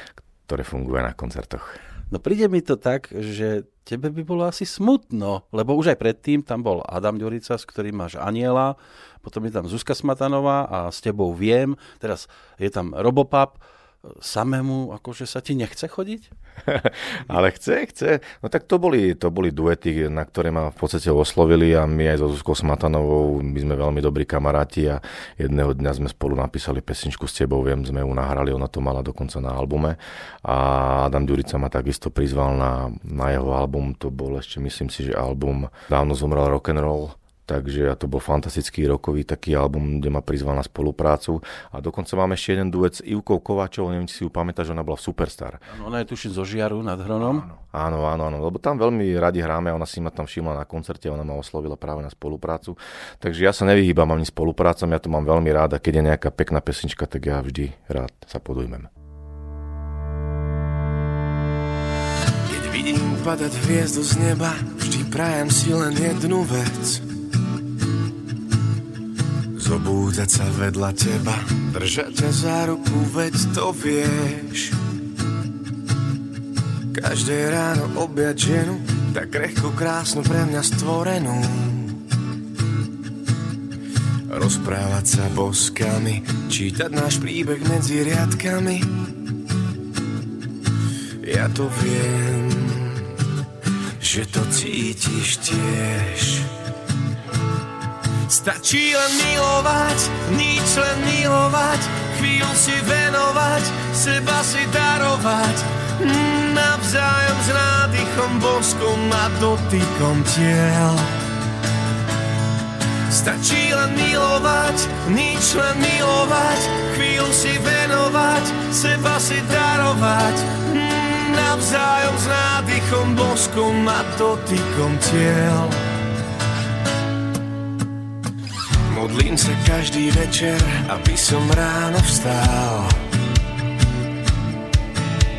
ktoré fungujú na koncertoch. No príde mi to tak, že tebe by bolo asi smutno, lebo už aj predtým tam bol Adam Ďurica, s ktorým máš Aniela, potom je tam Zuzka Smatanová a s tebou viem, teraz je tam Robopap, samému, akože sa ti nechce chodiť? Ale chce, chce. No tak to boli, to boli duety, na ktoré ma v podstate oslovili a my aj so Zuzkou Smatanovou, my sme veľmi dobrí kamaráti a jedného dňa sme spolu napísali pesničku s tebou, viem, sme ju nahrali, ona to mala dokonca na albume a Adam Ďurica ma takisto prizval na, na jeho album, to bol ešte myslím si, že album Dávno zomrel rock'n'roll Takže to bol fantastický rokový taký album, kde ma prizval na spoluprácu. A dokonca mám ešte jeden duet s Ivkou Kovačovou, neviem, či si ju pamätáš, ona bola v Superstar. Ano, ona je tuším zo Žiaru nad Hronom. Áno, áno, áno, lebo tam veľmi radi hráme, ona si ma tam všimla na koncerte, ona ma oslovila práve na spoluprácu. Takže ja sa nevyhýbam ani spoluprácom, ja to mám veľmi rád a keď je nejaká pekná pesnička, tak ja vždy rád sa podujmem. Keď vidím padať hviezdu z neba, vždy prajem si len jednu vec – Zobúdzať sa vedľa teba, držať ťa za ruku, veď to vieš. Každé ráno objať ženu, tak krehko krásnu pre mňa stvorenú. Rozprávať sa boskami, čítať náš príbeh medzi riadkami. Ja to viem, že to cítiš tiež. Stačí len milovať, nič len milovať, chvíľu si venovať, seba si darovať. Mm, navzájom s nádychom, boskom a dotykom tiel. Stačí len milovať, nič len milovať, chvíľu si venovať, seba si darovať. Mm, navzájom s nádychom, boskom a dotykom tiel. Modlím sa každý večer, aby som ráno vstal.